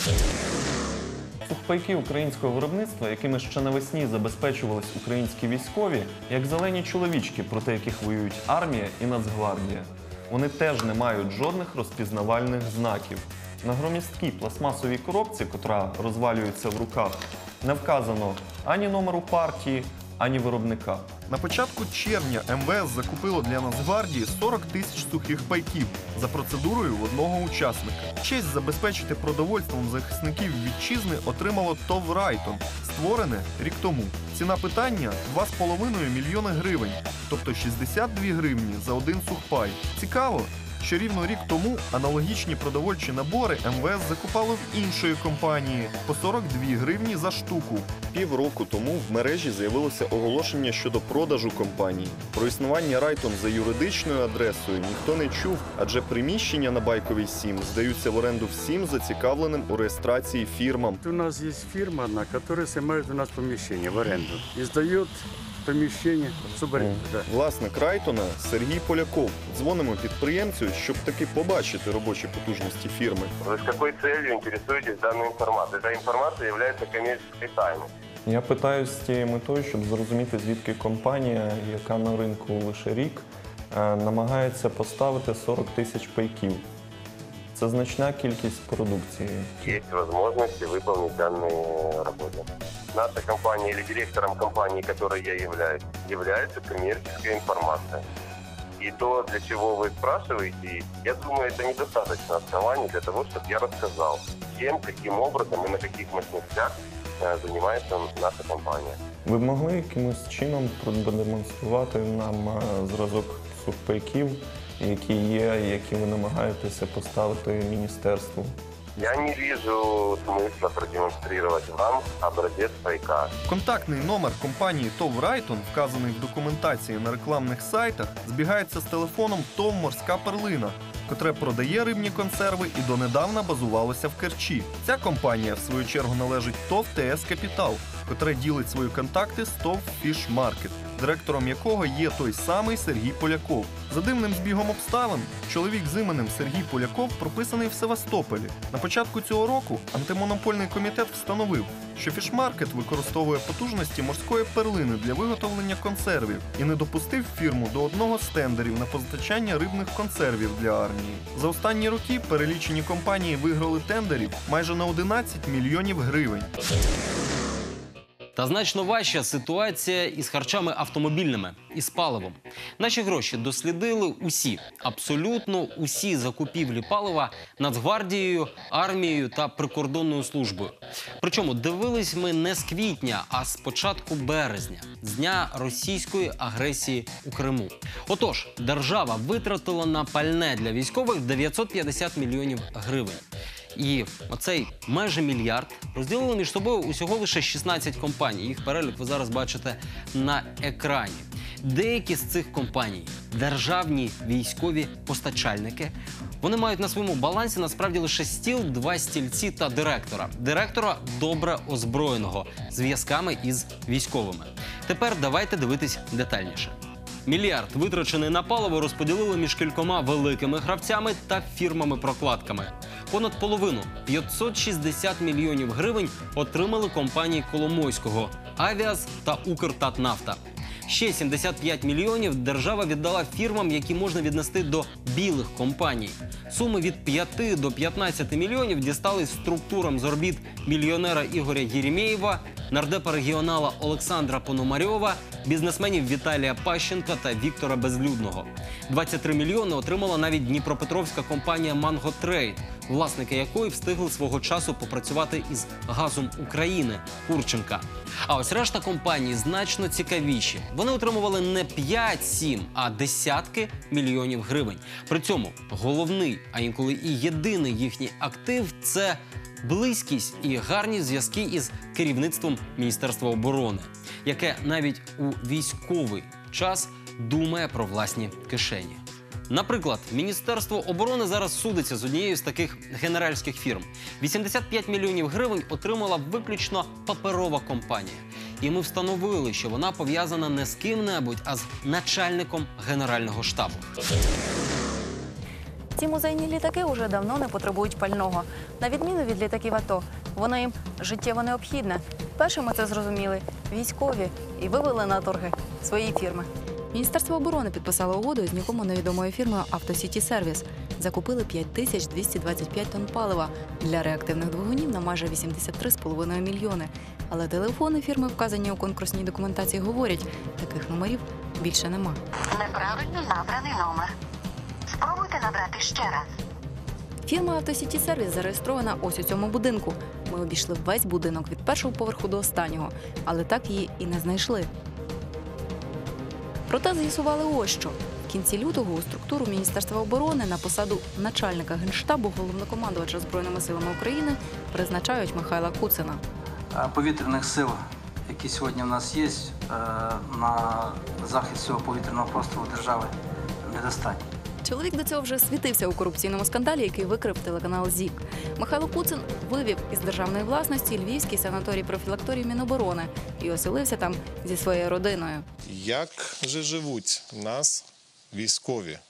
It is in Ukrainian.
Сухпайки українського виробництва, якими ще навесні забезпечувались українські військові, як зелені чоловічки, проти яких воюють армія і Нацгвардія. Вони теж не мають жодних розпізнавальних знаків. На громісткій пластмасовій коробці, котра розвалюється в руках, не вказано ані номеру партії, ані виробника. На початку червня МВС закупило для Нацгвардії 40 тисяч сухих пайків за процедурою в одного учасника. Честь забезпечити продовольством захисників вітчизни отримало ТОВ Райтон, створене рік тому. Ціна питання 2,5 мільйони гривень, тобто 62 гривні за один сухпай. Цікаво, що рівно рік тому аналогічні продовольчі набори МВС закупали в іншої компанії по 42 гривні за штуку. Півроку тому в мережі з'явилося оголошення щодо продажу компанії. Про існування Райтон за юридичною адресою ніхто не чув, адже приміщення на Байковій 7 здаються в оренду всім зацікавленим у реєстрації фірмам. У нас есть фирма одна, которая снимает у нас помещение в аренду и сдает приміщення. Супер. Да. Власник Райтона Сергій Поляков. Дзвонимо підприємцю, щоб таки побачити робочі потужності фірми. Вы с какой целью интересуетесь данной информацией? Эта информация является коммерческой тайной. Я питаюся з цією метою, щоб зрозуміти, звідки компанія, яка на ринку лише рік, е, намагається поставити 40 тисяч пайків. Це значна кількість продукції. Є возможности выполнить дану роботу нашей компании или директором компании, которой я являюсь, является коммерческая информация. И то, для чего вы спрашиваете, я думаю, это недостаточно оснований для того, чтобы я рассказал, чем, каким образом и на каких мощностях э, занимается наша компанія. Ви б могли якимось чином продемонструвати нам е, зразок сухпайків, які є, які ви намагаєтеся поставити міністерству? Я не вижу смысла продемонстрировать вам образец пайка. Контактний номер компанії ТОВ Райтон, вказаний в документації на рекламних сайтах, збігається з телефоном ТОВ Морська перлина, котре продає рибні консерви і донедавна базувалося в Керчі. Ця компанія, в свою чергу, належить ТОВ ТС Капітал, котре ділить свої контакти з ТОВ Фіш Маркет, директором якого є той самий Сергій Поляков. За дивним збігом обставин, чоловік з іменем Сергій Поляков прописаний в Севастополі. На початку цього року антимонопольний комітет встановив, що фішмаркет використовує потужності морської перлини для виготовлення консервів і не допустив фірму до одного з тендерів на постачання рибних консервів для армії. За останні роки перелічені компанії виграли тендерів майже на 11 мільйонів гривень. Та значно важча ситуація із харчами автомобільними і з паливом. Наші гроші дослідили усі, абсолютно усі закупівлі палива Нацгвардією, армією та прикордонною службою. Причому дивились ми не з квітня, а з початку березня, з дня російської агресії у Криму. Отож, держава витратила на пальне для військових 950 мільйонів гривень. І оцей майже мільярд розділили між собою усього лише 16 компаній. Їх перелік ви зараз бачите на екрані. Деякі з цих компаній державні військові постачальники. Вони мають на своєму балансі насправді лише стіл, два стільці та директора. Директора добре озброєного зв'язками із військовими. Тепер давайте дивитись детальніше. Мільярд, витрачений на паливо, розподілили між кількома великими гравцями та фірмами-прокладками. Понад половину 560 мільйонів гривень отримали компанії Коломойського Авіас та Укртатнафта. Ще 75 мільйонів держава віддала фірмам, які можна віднести до білих компаній. Суми від 5 до 15 мільйонів дістались структурам з орбіт мільйонера Ігоря Єремєєва, нардепа регіонала Олександра Пономарьова, бізнесменів Віталія Пащенка та Віктора Безлюдного. 23 мільйони отримала навіть дніпропетровська компанія Манго Трейд, власники якої встигли свого часу попрацювати із газом України Курченка. А ось решта компаній значно цікавіші. Вони отримували не 5-7, а десятки мільйонів гривень. При цьому головний, а інколи і єдиний їхній актив це близькість і гарні зв'язки із керівництвом Міністерства оборони, яке навіть у військовий час думає про власні кишені. Наприклад, Міністерство оборони зараз судиться з однією з таких генеральських фірм. 85 мільйонів гривень отримала виключно паперова компанія. І ми встановили, що вона пов'язана не з ким-небудь, а з начальником генерального штабу. Ці музейні літаки вже давно не потребують пального. На відміну від літаків АТО, воно їм життєво необхідне. Першими це зрозуміли військові і вивели на торги свої фірми. Міністерство оборони підписало угоду з нікому невідомою фірмою Автосіті Сервіс. Закупили 5225 тонн палива для реактивних двигунів на майже 83,5 мільйони. Але телефони фірми, вказані у конкурсній документації, говорять, таких номерів більше нема. Неправильно набраний номер. Спробуйте набрати ще раз. Фірма Автосіті Сервіс зареєстрована ось у цьому будинку. Ми обійшли весь будинок від першого поверху до останнього, але так її і не знайшли. Проте з'ясували ось що. В кінці лютого у структуру Міністерства оборони на посаду начальника генштабу головнокомандувача Збройними силами України призначають Михайла Куцина. Е, повітряних сил, які сьогодні в нас є, е, на захист цього повітряного простору держави недостатньо. Чоловік до цього вже світився у корупційному скандалі, який викрив телеканал ЗІК. Михайло Куцин вивів із державної власності львівський санаторій профілакторій Міноборони і оселився там зі своєю родиною. Як же живуть в нас військові?